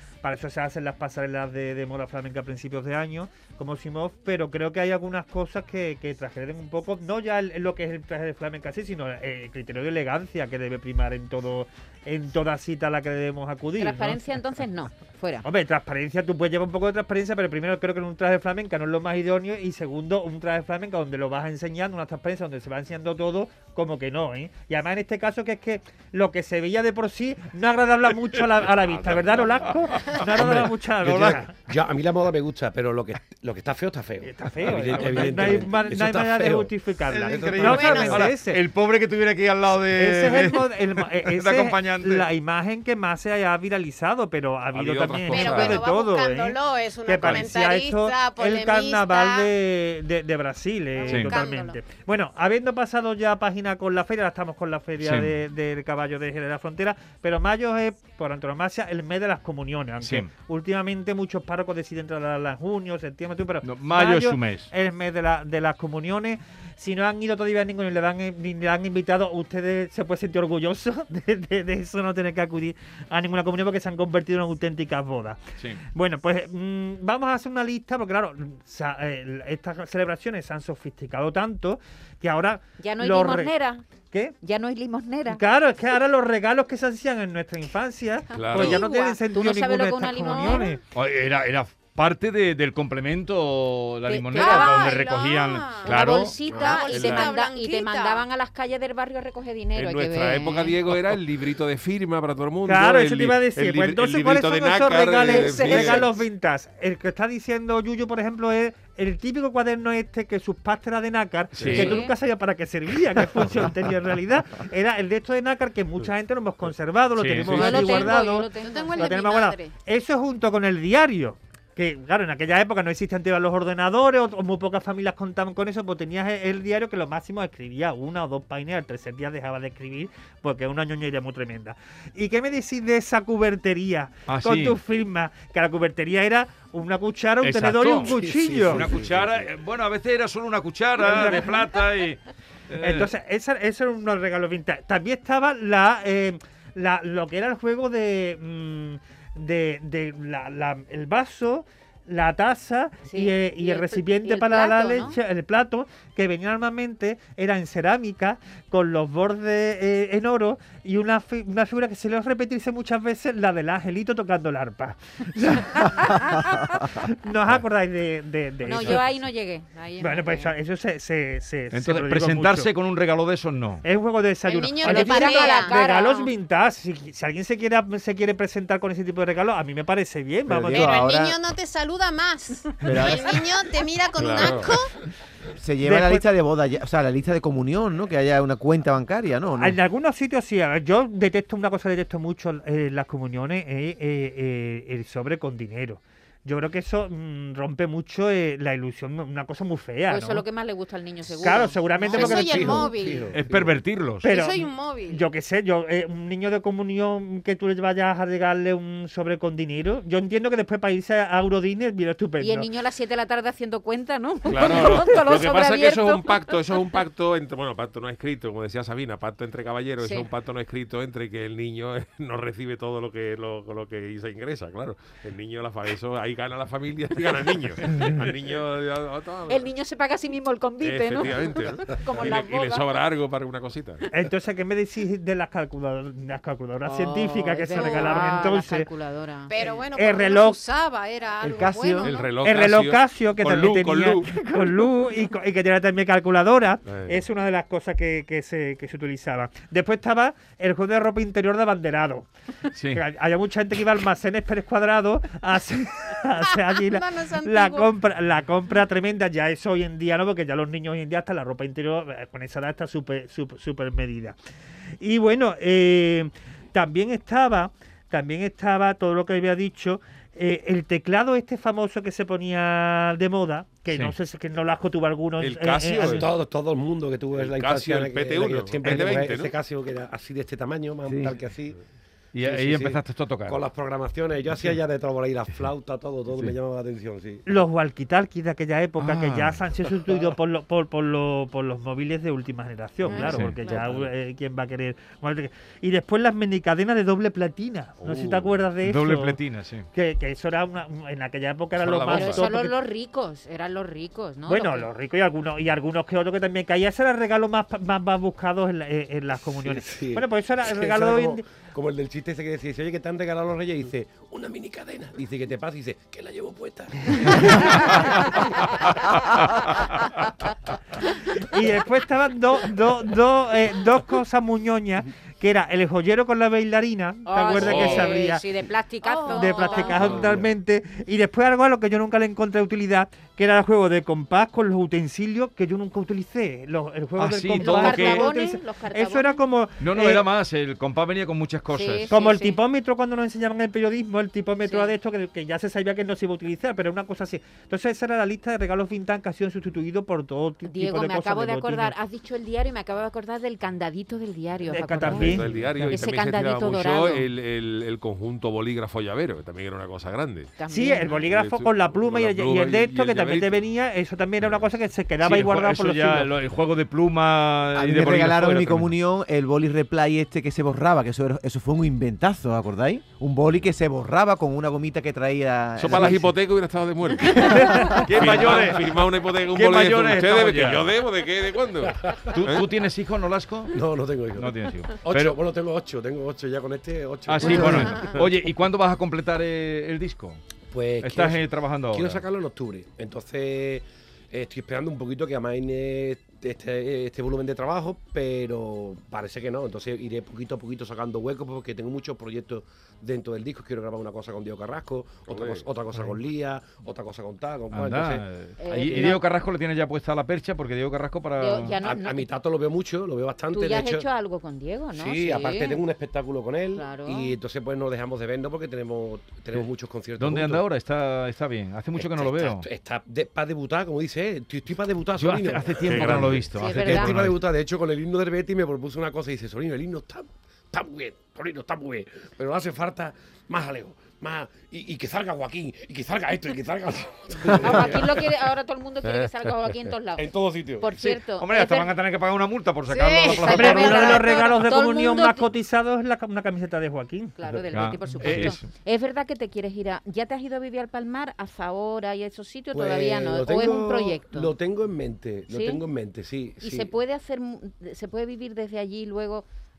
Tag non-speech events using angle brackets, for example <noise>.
Para eso se hacen las pasarelas de, de moda flamenca a principios de año, como Simov, pero creo que hay algunas cosas que, que transgreden un poco, no ya el- lo que es el traje de flamenca así, sino eh, el criterio de elegancia que debe primar en todo en toda cita a la que debemos acudir. ¿no? Transparencia entonces no, fuera. Hombre, transparencia, tú puedes llevar un poco de transparencia, pero primero creo que en un traje flamenca no es lo más idóneo y segundo, un traje flamenca donde lo vas enseñando, una transparencia donde se va enseñando todo, como que no, ¿eh? Y además en este caso que es que lo que se veía de por sí no agradaba mucho a la, a la vista, ¿verdad, Olasco? No agradaba <laughs> mucho a la Yo vista. te- yo- a mí la moda me gusta, pero lo que, lo que está feo está feo. Está feo, Evidente- ¿eh? No hay- no hay, evidentemente. ma- no Eso hay está manera de feo. justificarla. Es No increíble. solamente Ahora, ese. El pobre que tuviera aquí al lado de. Ese es el de- mod- el mo- eh, esa es acompañante. la imagen que más se ha viralizado, pero ha habido, habido otras también cosas. Pero ejemplos Claro. bueno, de va todo, ¿eh? buscándolo, es una que parecía esto comentarista, el polemista. carnaval de, de- de Brasil, eh, Sí. totalmente. Bueno, habiendo pasado ya página con la feria, ahora estamos con la feria Sí. de- del caballo de Jerez de la Frontera, pero mayo es, por antonomasia, el mes de las comuniones, aunque Sí. últimamente muchos párrocos deciden trasladarla en junio, septiembre, octubre, pero <laughs> No, mayo es su mes. es el mes de, la- de las comuniones. Si no han ido todavía a ninguno y le, dan- ni le han invitado, ustedes se pueden sentir orgullosos <laughs> de, de- de eso, no tener que acudir a ninguna comunión porque se han convertido en auténticas bodas. Sí. Bueno, pues mm, vamos a hacer una lista, porque claro, mm, sa- eh, estas celebraciones se han sofisticado tanto que ahora... Ya no hay los re- limosnera, ¿Qué? ya no hay limosnera. Claro, es que ahora los regalos que se hacían en nuestra infancia, Claro. pues ya no Antigua. tienen sentido ¿Tú no sabes ninguno de lo que estas una limonada? comuniones. Oh, Era, era parte de- del complemento, la Que- limonera, claro. donde recogían. Ay, la Una Claro. bolsita, Una y, te bolsita manda- y te blanquita. mandaban a las calles del barrio a recoger dinero. Ah, En hay que nuestra ver, época, ¿eh? Diego, era el librito de firma para todo el mundo. Claro, el eso te li- iba a decir. el Pues libr- entonces, el ¿cuáles librito son de esos nácar, eh, regales, en fin. regalos vintage? El que está diciendo Yuyu, por ejemplo, es el típico cuaderno este que sus era de nácar, Sí. que tú nunca sabías para qué servía, qué función tenía en realidad. Era el de esto de nácar que mucha gente lo hemos conservado, lo Sí, tenemos sí, Yo ahí lo tengo, guardado. yo lo Yo tengo. tengo el Lo de mi tenemos guardado. madre. Eso junto con el diario. Que claro, en aquella época no existían todavía los ordenadores, o, o muy pocas familias contaban con eso, pues tenías el, el diario que lo máximo escribía una o dos páginas, al tercer día dejaba de escribir, porque es una ñoñería muy tremenda. ¿Y qué me decís de esa cubertería Ah, con sí. tus firmas? Que la cubertería era una cuchara, un Exacto. tenedor y un Sí, sí, cuchillo. Una cuchara. eh, Bueno, a veces era solo una cuchara de plata y. eh, Entonces, esa, eso era unos regalos vintage. También estaba la, eh, la- lo que era el juego de, mm, de, de la- la- el vaso, la taza Sí, y, eh, y y el, el pl- recipiente y el para la plato, ¿no? leche, el plato, que venía normalmente, era en cerámica, con los bordes eh, en oro y una, fi- una figura que se le repetirse muchas veces, la del angelito tocando la <laughs> arpa. <laughs> ¿No os acordáis de, de- de No, eso? yo ahí no llegué. ahí no Bueno, pues llegué. eso se... se, se- se Entonces, prohíbe presentarse mucho. con un regalo de esos no. Es un juego de desayuno. El niño Os lo estoy patea. diciendo la cara, regalos ¿no? vintage. Si, si alguien se quiere, se quiere presentar con ese tipo de regalos, a mí me parece bien. Pero Vamos, Diego, Pero yo- el ahora- niño no te saluda más. Pero ahora- El niño te mira con un Claro. asco. Se lleva la Después- lista de boda, ya- o sea, la lista de comunión, ¿no? Que haya una cuenta bancaria, ¿no? ¿No? En algunos sitios sí. A ver, Yo detesto una cosa, detesto mucho eh, las comuniones, eh, eh, eh, el sobre con dinero. Yo creo que eso mm, rompe mucho eh, la ilusión, una cosa muy fea. Pues eso ¿no? es lo que más le gusta al niño, seguro. Claro, seguramente Yo porque soy el Fijo, móvil. fijo, Es fijo. pervertirlos. Pero- Yo soy un móvil. Yo qué sé, yo eh, un niño de comunión que tú le vayas a regalarle un sobre con dinero, yo entiendo que después para irse a Eurodiner viene estupendo. Y el niño a las 7 de la tarde haciendo cuenta, ¿no? <laughs> <laughs> Claro, Con todos lo, los que pasa es que eso es un sobreabiertos. pacto, eso es un pacto entre, bueno, pacto no escrito, como decía Sabina, pacto entre caballeros, Sí. eso es un pacto no escrito entre que el niño <laughs> no recibe todo lo que lo, lo que se ingresa, claro. El niño, la fa- eso ahí gana la familia <laughs> y gana el niño. Al niño, ya- ah, toma. El niño se paga a sí mismo el convite, ¿no? Efectivamente, <laughs> Como y, en las le, y le bodas. sobra algo para una cosita. Entonces, ¿qué me decís de las calculadoras, las calculadoras Oh, científicas que es se verdad, regalaron la entonces? calculadora. Pero bueno, El por lo menos reloj. se usaba, era El algo Casio. bueno, ¿no? El reloj, El reloj Casio, que con también luz, con tenía luz. <laughs> con luz y, co- y que tenía también calculadora, Eh. es una de las cosas que, que se, que se utilizaba. Después estaba el juego de ropa interior de abanderado. Sí. Que hay- Había mucha gente que iba a almacenes Pérez Cuadrado a hacer, a hacer allí la, Anda, no es antiguo. la compra, la compra tremenda. Ya eso hoy en día no, porque ya los niños hoy en día hasta la ropa interior eh, con esa edad está súper súper súper medida. Y bueno, eh, también estaba, también estaba todo lo que había dicho. eh, el teclado este famoso que se ponía de moda, que Sí. no sé si que no lo has tuvo alguno. El en- eh, en- Casio, en- el- Todo, todo el mundo que tuvo El la Casio, infancia el PT1, el de 20, ¿no? Este Casio que era así de este tamaño, más Sí. tal que así. Y Sí, ahí sí, sí. empezaste tú a tocar. Con las programaciones, yo hacía ya de todo por ahí, la flauta, todo, todo me llamaba la atención, sí. los walkie-talkies de aquella época que Ah. ya se han sido sustituidos por, lo- por, por, lo- por los móviles de última generación, Ah, claro, sí, porque claro. ya eh, quién va a querer. Y después las mendicadenas de doble platina, no sé si te Uh, acuerdas de eso. Doble platina, sí. Que, que eso era una, un- en aquella época era Eso lo era la más Pero bomba. top solo que- los ricos, eran los ricos, ¿no? bueno, Los los ricos y algunos y algunos que otros que también caía, ese era el regalo más, pa- más, más buscado en, la- en- en las comuniones. Sí, sí. Bueno, pues <laughs> eso era <laughs> Sí, el eso regalo era de hoy en como, día. como el del chiste ese que decía, dice, oye, que te han regalado los reyes, y dice, una mini cadena. Dice, que te pasa? Y dice, que la <laughs> llevo puesta. Y después estaban dos dos dos, eh, dos cosas muñoñas, que era el joyero con la bailarina, ¿te Ah, acuerdas sí, Oh, que se abría? Sí, de plasticazo. de Oh. plasticazo Oh. totalmente. Y después algo a lo que yo nunca le encontré utilidad, que era el juego de compás con los utensilios que yo nunca utilicé. Los- el juego Ah, del sí, compás. todo Los lo que- nunca cartabones, utilicé. los cartabones. Eso era como. No, no, eh, era más. El compás venía con muchas cosas. Sí. Como el tipómetro cuando nos enseñaban el periodismo, el tipómetro Sí. era de esto que, que ya se sabía que no se iba a utilizar, pero una cosa así. Entonces esa era la lista de regalos Vintan que ha sido sustituido por todo ti- tipo Diego, de me cosas. acabo de de acordar, botines. has dicho el diario y me acabo de acordar del candadito del diario. ¿os Del acordáis? catardí. Del diario, y Ese también se estiraba candadito mucho dorado. el, el- el conjunto bolígrafo llavero, que también era una cosa grande. También. Sí, el bolígrafo Eso, con la pluma, con la y, el, y pluma el de y- esto y el que también te llaverito. venía, eso también era una cosa que se Sí, quedaba ahí el jue- guardada eso por los ya, siglos. lo- el juego de pluma A y de mí me bolígrafo regalaron en era mi tremendo. comunión el boli replay este que se borraba, que eso, era- eso fue un inventazo, ¿acordáis? Un boli que se borraba con una gomita que traía... Eso la para las bici. hipotecas hubiera estado de muerte. <laughs> ¿Quién mayores? Firmar una hipoteca, un ¿Qué boleto. mayores ¿Ustedes estamos de ya? qué yo debo? ¿De qué? ¿De cuándo? ¿Tú, tú tienes hijos, Nolasco? No, no tengo hijos. No tienes hijos. Ocho, Pero, bueno, tengo ocho, tengo ocho, ya con este ocho. ah, sí, bueno. <laughs> Oye, ¿y cuándo vas a completar eh, el disco? Pues Estás quiero, eh, trabajando ahora. quiero sacarlo en octubre. Entonces, eh, estoy esperando un poquito que amaine este, este volumen de trabajo, pero parece que no. Entonces, iré poquito a poquito sacando huecos porque tengo muchos proyectos dentro del disco. Quiero grabar una cosa con Diego Carrasco, otra Olé. cosa, otra cosa con Lía, otra cosa con tal, con cual. Entonces, Anda. Eh, ahí- y no. Diego Carrasco le tiene ya puesta la percha porque Diego Carrasco para... Yo ya no- a, no- a mi tato lo veo mucho, lo veo bastante. Tú de ya has hecho... algo con Diego, ¿no? Sí, aparte tengo un espectáculo con él Claro. y entonces pues no dejamos de vernos porque tenemos tenemos muchos conciertos. ¿Dónde anda juntos. ahora? Está, está bien. Hace mucho que no lo Está- veo. Está, para debutar, como dice, él. estoy, para debutar, Yo hace, Solino. hace tiempo que no lo he grande. visto. Sí, es hace verdad. tiempo que no lo Estoy para he visto. debutar. De hecho, con el himno del Betis me propuso una cosa y dice, Solino, el himno está, está muy bien, Solino, está muy bien, pero hace falta más alego, más, y, y que salga Joaquín, y que salga esto, y que <laughs> salga... A Joaquín lo quiere, ahora todo el mundo quiere que salga aquí en todos lados. en todo sitio. Por cierto. Hombre, es hasta ver- van a tener que pagar una multa por sacarlo a la plaza. Hombre, Exactamente. uno de los regalos de Todo el comunión mundo más ti- cotizados es la ca- una camiseta de Joaquín. Claro, del Ah, Betis, por eh, supuesto. eso. Es verdad que te quieres ir a... ¿Ya te has ido a vivir al Palmar, a Zahora y a esos sitios? Pues, Todavía no. ¿O lo es un tengo- proyecto? Lo tengo en mente, lo ¿Sí? tengo en mente, sí. Y sí. se puede hacer, mu- se puede vivir desde allí luego